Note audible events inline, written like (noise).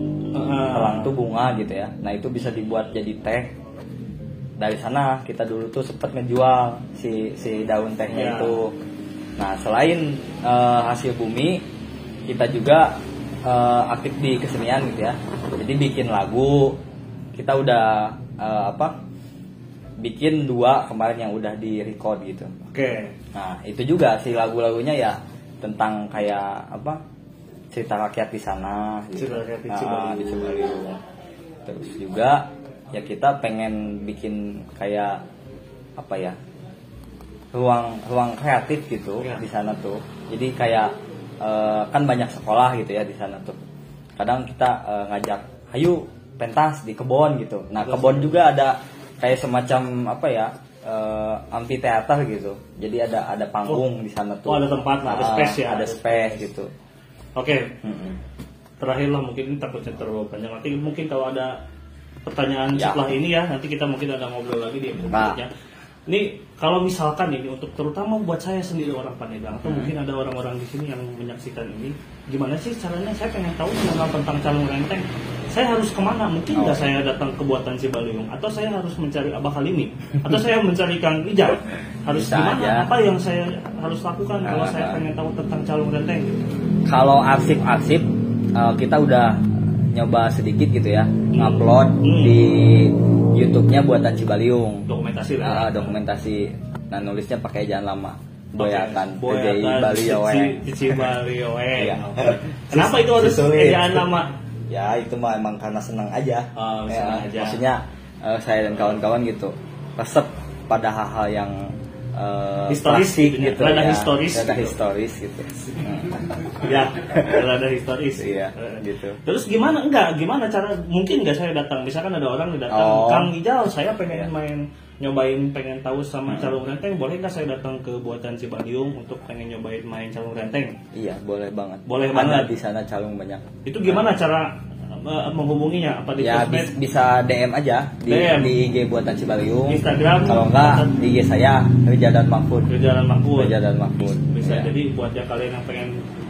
Heeh. talang tuh bunga gitu ya. Nah itu bisa dibuat jadi teh. Dari sana kita dulu tuh sempat ngejual si si daun tehnya Ya. itu. Nah selain eh, hasil bumi, kita juga eh, aktif di kesenian gitu ya. Jadi bikin lagu, kita udah eh, apa? Bikin dua kemarin yang udah di record gitu. Oke. Nah itu juga si lagu-lagunya ya tentang kayak apa cerita rakyat di sana. Cerita rakyat di Ah, Cibaliung. di Cibaliung. Terus juga ya kita pengen bikin kayak apa ya ruang ruang kreatif gitu Ya. di sana tuh. Jadi kayak eh, kan banyak sekolah gitu ya di sana tuh. Kadang kita eh, ngajak, ayo pentas di kebon gitu. Nah kebon juga ada kayak semacam apa ya eh, amphitheater gitu. Jadi ada ada panggung di sana tuh. Oh, ada tempat lah, ada Ah, space ya. Ada space gitu. Oke, Mm-mm. terakhir lah mungkin ini takutnya terlalu panjang nanti mungkin kalau ada pertanyaan Ya. setelah ini ya nanti kita mungkin ada ngobrol lagi di episode Nah. Ini kalau misalkan ini untuk terutama buat saya sendiri orang Pandeglang atau Hmm. mungkin ada orang-orang di sini yang menyaksikan ini, gimana sih caranya? Saya pengen tahu tentang calung renteng. Saya harus ke mana? Mungkin nggak Oh. saya datang ke buatan Cibaliung atau saya harus mencari Abah Halimi atau saya mencari Kang Ijal? Harus Bisa gimana? aja. Apa yang saya harus lakukan kalau Ah, saya ah. pengen tahu tentang calung renteng? Kalau arsip-arsip eh, kita udah nyoba sedikit gitu ya, ngupload Hmm. di YouTube-nya buatan Cibaliung. Dokumentasi lah. Ah, dokumentasi. Nah nulisnya pakai jangan lama. Boyakan, Boyakan, PJI Bali Yowe. Cici, Cici Bali Yowe. (laughs) Iya. Kenapa itu harus ejaan nama? Ya itu mah emang karena senang aja. Oh, Ya, senang aja. Maksudnya eh, saya dan kawan-kawan gitu resep pada hal-hal yang eh, Historis klasik gitu Rada ya. historis Rada gitu. historis gitu. (laughs) Ya, ada historis. Iya, Eh, gitu. Terus gimana? Enggak, gimana cara? Mungkin nggak saya datang. Misalkan ada orang yang datang, Oh. Kang Ijal, saya pengen Iya. main nyobain pengen tahu sama Hmm. calung renteng boleh nggak saya datang ke buatan Cibaliung untuk pengen nyobain main calung renteng Iya, boleh banget. Boleh Ada banget. di sana calung banyak. itu gimana cara menghubunginya apa di Ya bis- bisa DM aja di, DM. di IG buatan Cibaliung. Instagram, Kalau enggak di IG saya Rija dan Mahfud. ke Jalan Mahfud. Ke Jalan Mahfud. Bisa Ya. jadi buat yang kalian yang pengen